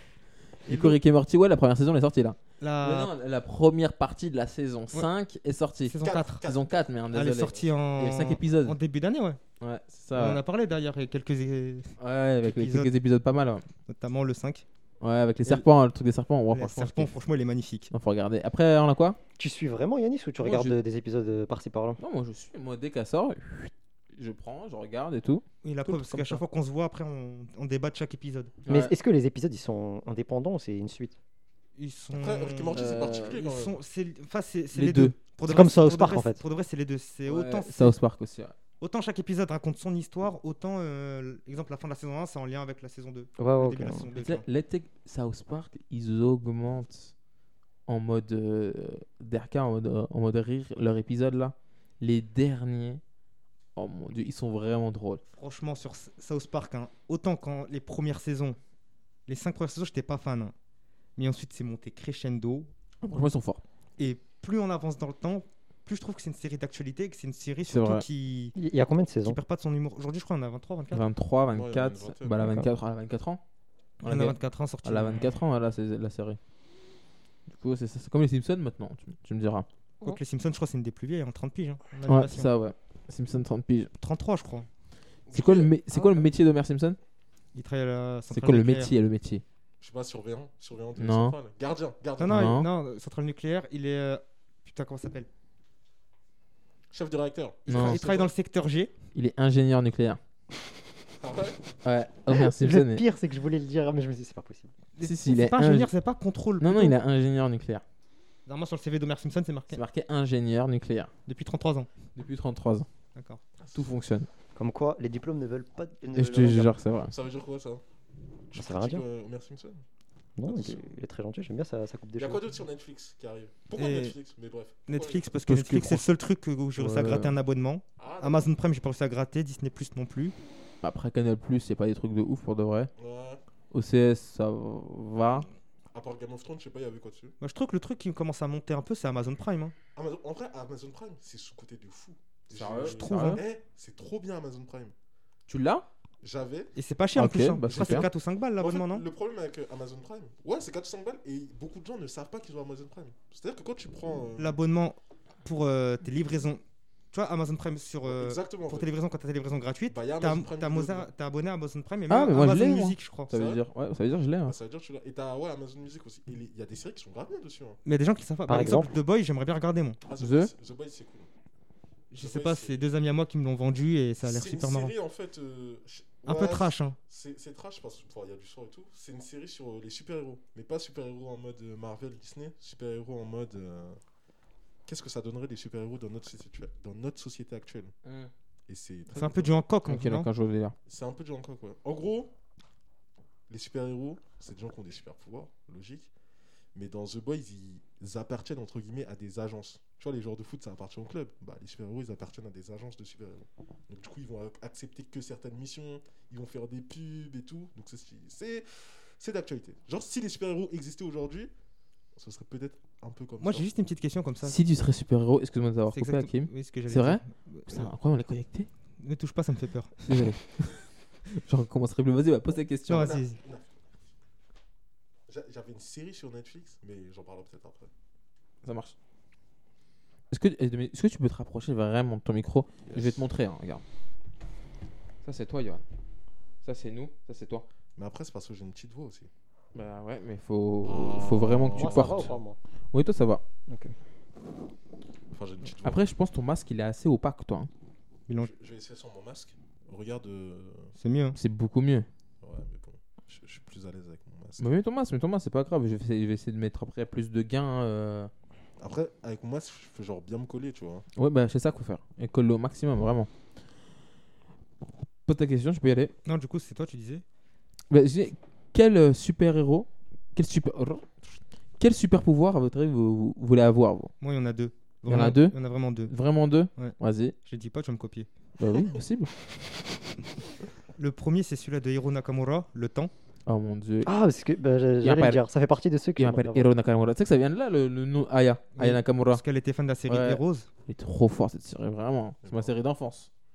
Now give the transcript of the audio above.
Du coup, Rick et Morty, ouais, la première saison elle est sortie là. la Mais non, la première partie de la saison 5 est sortie. saison quatre, 4, quatre. Saison 4, merde, elle est désolé. sortie Il y en, a 5 en épisodes. début d'année, ouais. Ouais, c'est On en ça. a parlé d'ailleurs, il y a quelques. é- Ouais, avec les Épisodes. quelques épisodes pas mal. Ouais, notamment le 5. Ouais, avec les Et- serpents, hein, le truc des serpents. Ouais, le franchement, je serpent, kiffe. franchement, il est magnifique. Non, faut regarder. Après, on a quoi Tu suis vraiment Yanis ou tu Moi, regardes je- euh, des épisodes euh, par-ci par-là Non, moi je suis. Moi, dès qu'elle sort, je prends, je regarde et tout. Oui, la Tout preuve, le parce truc qu'à comme ça. chaque fois qu'on se voit, après, on, on débat de chaque épisode. Mais Ouais. est-ce que les épisodes ils sont indépendants ou c'est une suite Ils sont. Après, Rick et Morty, c'est Euh, particulier Mmh, Ils quand même. sont, c'est, enfin, c'est, c'est Les les, deux. deux. Pour de C'est comme pour South de Park, vrai, en fait. Pour de vrai, c'est les deux. C'est Ouais, autant, South Park aussi. ouais. autant chaque épisode raconte son histoire, autant, euh, exemple, la fin de la saison 1, c'est en lien avec la saison 2. Ouais, ouais, Ah, le ok. début de la saison Mais 2, tu sais, tu vois. les tech- South Park, ils augmentent en mode euh, Derka, en mode, euh, en mode rire, leur épisode là. Les derniers, oh mon dieu, ils sont vraiment drôles. Franchement, sur S- South Park, hein, autant quand les premières saisons, les 5 premières saisons, j'étais pas fan. hein. Mais ensuite, c'est monté crescendo. Franchement, ils sont forts. Et plus on avance dans le temps, plus je trouve que c'est une série d'actualité, que c'est une série C'est surtout vrai. qui, Il y a combien de qui saisons perd pas de son humour. Aujourd'hui, je crois, on a 23, 24. 23, il y en a 24, une vingtaine. bah, elle a D'accord. 24, elle a 24 ans. On en a 24 ans sorti. Elle a 24 ans, là, c'est la série. Du coup, c'est c'est comme les Simpsons maintenant, tu, tu me diras. Quoique les Simpsons, je crois, c'est une des plus vieilles, hein, 30 piges. hein, en Ouais, animation. ça, ouais. Simpson 30 piges. 33, je crois. C'est quoi, le, mé- c'est Ah, quoi le métier d'Homer Simpson Il travaille à la C'est centrale quoi le nucléaire. métier Le métier. Je sais pas, surveillant. Surveillant de Non. centrale. Gardien. Gardien. Non, non, Non. il- non, centrale nucléaire, il est. euh, Putain, comment ça s'appelle Chef directeur. il, Non. tra- il travaille dans le secteur G. Il est ingénieur nucléaire. Ah ouais Ouais, Ah, Homer Simpson. Le est- pire, c'est que je voulais le dire, mais je me suis dit, c'est pas possible. Si, si, il c'est est pas ingé- ingénieur, c'est pas contrôle. Non, non, plutôt. il est ingénieur nucléaire. Normalement, sur le CV d'Homer Simpson, c'est marqué C'est marqué ingénieur nucléaire. depuis 33 ans. Depuis 33 ans, D'accord. tout fonctionne. Comme quoi, les diplômes ne veulent pas. ne Et je veulent te rien dire. jure, c'est vrai. Ça veut dire quoi ça Je Ça veut rien critique, euh, Homer Simpson. Non, il est, il est très gentil, j'aime bien, ça, ça coupe des Il y a choses. quoi d'autre sur Netflix qui arrive Pourquoi Et- Netflix Mais bref. Pourquoi Netflix, parce que Parce que Netflix, c'est le seul truc où j'ai réussi à Ouais. gratter un abonnement. Ah, d'accord. Amazon Prime, j'ai pas réussi à gratter. Disney Plus non plus. Après Canal Plus, c'est pas des trucs de ouf pour de vrai. Ouais. OCS, ça va. À part Game of Thrones, je sais pas, il y avait quoi dessus Moi, je trouve que le truc qui commence à monter un peu, c'est Amazon Prime. hein. Amazon... En vrai, Amazon Prime, c'est sous-côté de fou. Sérieux Je trouve, Sérieux hein. Eh, c'est trop bien Amazon Prime. Tu l'as J'avais. Et c'est pas cher en Ok, plus. hein. bah, je crois que super. c'est 4 ou 5 balles En fait, l'abonnement, non le problème avec euh, Amazon Prime, ouais, c'est 400 balles et beaucoup de gens ne savent pas qu'ils ont Amazon Prime. C'est-à-dire que quand tu prends. euh, L'abonnement pour euh, tes livraisons. Tu vois, Amazon Prime sur. euh, Exactement. en pour fait. tes livraisons, quand t'as tes livraisons gratuites, Bah, y a t'as Amazon Prime t'as Video. Mozart- t'es abonné à Amazon Prime et même Ah, mais moi, je Amazon l'ai, moi. Music, je crois. ça veut, vrai dire... ouais, ça veut dire que je l'ai. hein. Ah, ça veut dire que tu l'as. Et t'as ouais, Amazon Music aussi. Et il y a des séries qui sont grave bien dessus. hein. Mais il y a des gens qui savent pas. Par, Par exemple, exemple The Boy, j'aimerais bien regarder, moi. Ah, The- The Boys, c'est cool. Je The sais Boys, pas, c'est- c'est deux amis à moi qui me l'ont vendu et ça a l'air C'est une super marrant. série, en fait. euh, je- Un peu ouais, trash, hein. C'est c'est trash parce qu'il y a du sang et tout. C'est une série sur euh, les super-héros. Mais pas super-héros en mode euh, Marvel, Disney. Super-héros en mode. euh, Qu'est-ce que ça donnerait des super-héros dans, notre société actuelle- dans notre société actuelle Et c'est très C'est un peu intéressant. du Hancock, en Ok, fait, non d'accord, je vois le délire. C'est un peu du Hancock, ouais. En gros, les super-héros, c'est des gens qui ont des super-pouvoirs, logique. Mais dans The Boys, ils appartiennent entre guillemets à des agences. Tu vois, les joueurs de foot, ça appartient au club. Bah, les super-héros, ils appartiennent à des agences de super-héros. Donc, du coup, ils vont ac- accepter que certaines missions, ils vont faire des pubs et tout. Donc, c'est- c'est c'est d'actualité. Genre, si les super-héros existaient aujourd'hui, ce serait peut-être un peu comme Moi, ça. j'ai juste une petite question comme ça. Si tu serais super-héros, excuse-moi de t'avoir C'est coupé, exact- Hakim. oui, ce que j'allais C'est vrai dire. Putain, à quoi on est connecté Ne touche pas, ça me fait peur. Désolé. je recommencerai plus. Vas-y, bah, pose ta question. Non, Ouais, vas-y. vas-y. J'a- J'avais une série sur Netflix, mais j'en parlerai peut-être après. Ça marche. Est-ce que, eh, est-ce que tu peux te rapprocher vraiment de ton micro Je vais te montrer, hein, regarde. Ça, c'est toi, Johan. Ça, c'est nous. Ça, c'est toi. Mais après, c'est parce que j'ai une petite voix aussi. Bah ouais, mais faut, Oh. faut vraiment que tu Moi, Ah, ça va ou portes. pas, moi Oui, toi ça va. Enfin, j'ai une petite voix. Après, je pense ton masque il est assez opaque, toi. hein. Ils l'ont- Je, je vais essayer sans mon masque. Regarde. euh, C'est mieux. hein. C'est beaucoup mieux. Ouais, mais bon, je, je suis plus à l'aise avec mon masque. Mais mets ton masque, mets ton masque, c'est pas grave. Je vais, essayer, je vais essayer de mettre après plus de gains. euh. Après, avec mon masque, je fais genre bien me coller, tu vois. Ouais, bah c'est ça qu'on faut faire. Et colle au maximum, vraiment. Pose ta question, je peux y aller. Non, du coup, c'est toi, tu disais Bah, j'ai- quel euh, super-héros, quel super, quel super-pouvoir à votre avis vous, vous voulez avoir vous Moi, il y en a deux. Il y en a Vraiment- deux Il y en a vraiment deux. Vraiment deux Ouais. Vas-y. Je dis pas, tu vas me copier. Bah oui, possible. Le premier, c'est celui-là de Hiro Nakamura, le temps. Oh mon dieu. Ah, parce que bah, je- Il j'allais apparaît. le dire, ça fait partie de ceux qui Il sont m'appelle pas Hiro Nakamura. Tu sais que ça vient de là, le, le nom Aya. Oui. Aya Nakamura. Parce qu'elle était fan de la série Ouais. Heroes. Il est trop fort cette série, vraiment. C'est ma série d'enfance.